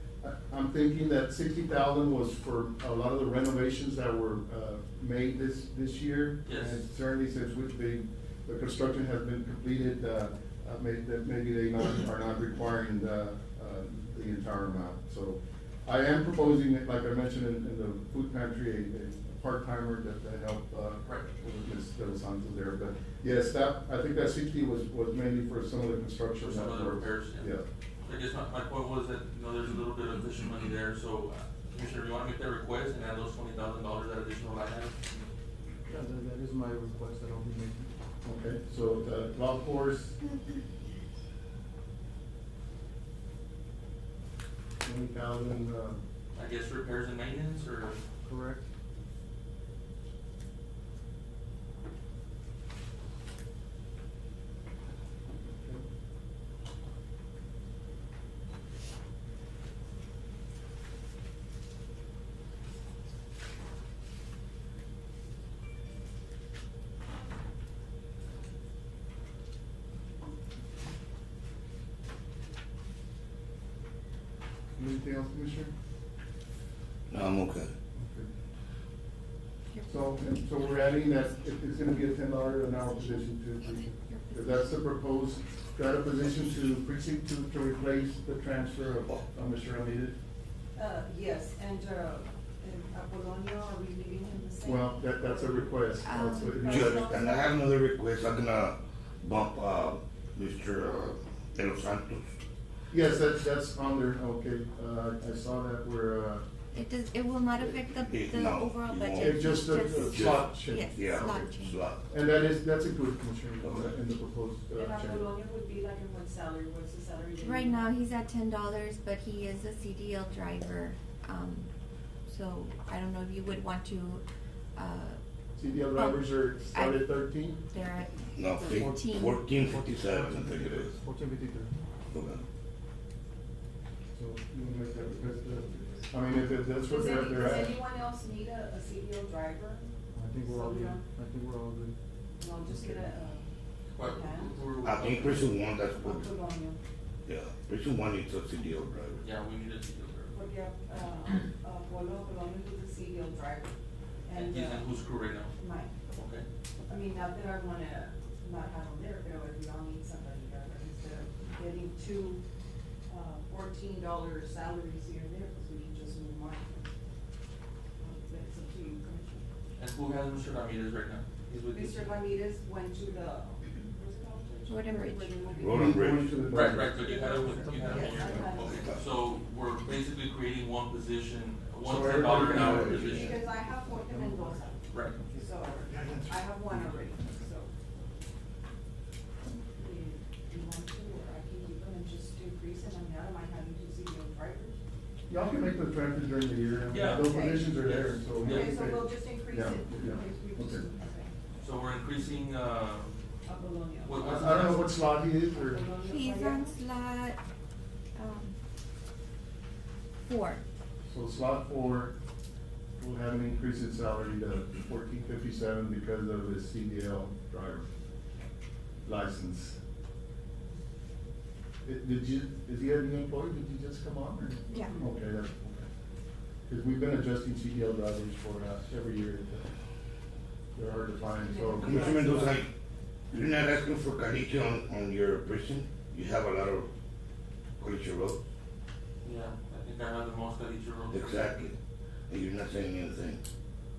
I'm thinking that sixty thousand was for a lot of the renovations that were, uh, made this, this year. Yes. And certainly since which the, the construction has been completed, uh, uh, may, that maybe they not, are not requiring the, uh, the entire amount. So I am proposing, like I mentioned in, in the food pantry, a, a part-timer that, that help, uh, Right. with Ms. De Los Santos there, but yes, that, I think that sixty was, was mainly for some of the construction. For some of the that were- repairs, yeah. I guess my, my point was that, you know, there's a little bit of additional money there, so uh, Commissioner, you wanna make that request and add those twenty thousand dollars, that additional line item? Yeah, that, that is my request that I'll be making. Okay, so the golf course, Twenty thousand, uh, I guess repairs and maintenance, or, correct? anything else, Commissioner? No, I'm okay. So, and so we're adding that it- it's gonna be a ten dollar an hour position to precinct. If that's the proposed, got a position to precinct to, to replace the transfer of, uh Mr. Ramirez. Uh, yes, and, uh, and Apolonio, are we leaving him the same? Well, that, that's a request. That's what it is. Judge, and I have another request, I'm gonna bump, uh, Mr. uh, De Los Santos. Yes, that's, that's on there, okay, uh, I saw that where, uh, It does, it will not affect the, It- the no, overall it won't. budget. it's just a a slot change. Yes, Yeah, slot change. slot. And that is, that's included, Commissioner, Okay. in the proposed, And uh, change. Apolonio would be like in what salary, what's the salary? that Right you- now, he's at ten dollars, but he is a CDL driver, um, so I don't know if you would want to, uh, CDL drivers are started thirteen? they're No, at fif- fifteen. fourteen fifty-seven, I think it is. Fourteen fifty-three. Okay. So you wanna make that request, uh, I mean, if it- that's what Does they're, any, they're does at. anyone else need a, a CDL driver? I think we're all good. I think we're all good. No, I'm just gonna, uh, what, who- who- I think precinct one, that's what, Apolonio, yeah, precinct one is a CDL driver. Yeah, we need a CDL porque, uh, Apollo, Apolonio is a CDL driver. And And, he's uh, in whose crew right now? my, Okay, I mean, not that I wanna not have him there, but we all need somebody there, but instead of getting two, uh, fourteen dollar salaries here and there, because we can just move on. That's up to you, Commissioner. and who has Mr. Ramirez right now? He's with you? Mr. Ramirez went to the, what's it called? Road and Bridge. Road and Bridge. Going to the- Right, right, but you had it with, you had it in Yes, your, I have it. okay, so we're basically creating one position, one So ten dollar an hour everybody- position. Because I have one in Mendoza, Right, so I have one already, so. Do you want to, or I can keep them and just increase it, I'm not, am I having to see your drivers? Y'all can make the transfer during the year, I mean, Yeah. those positions are there, so. Yeah. Okay, so we'll just increase it. Yeah, yeah, We just- okay. so we're increasing, uh, A Bologna. What- I I don't know what slot he is, or, Bologna, He's Maria. on slot, um, four. so slot four will have an increase in salary to fourteen fifty-seven because of his CDL driver license. Eh, Did did you, is he a new employee, did you just come on, or? Yeah. Okay, that's, okay. Because we've been adjusting CDL drivers for, uh, every year, they're hard to find, so. Commissioner Mendoza, you're not asking for caliche on, on your precinct? You have a lot of caliche road? yeah, I think I have the most at each row. Exactly. And you're not saying anything.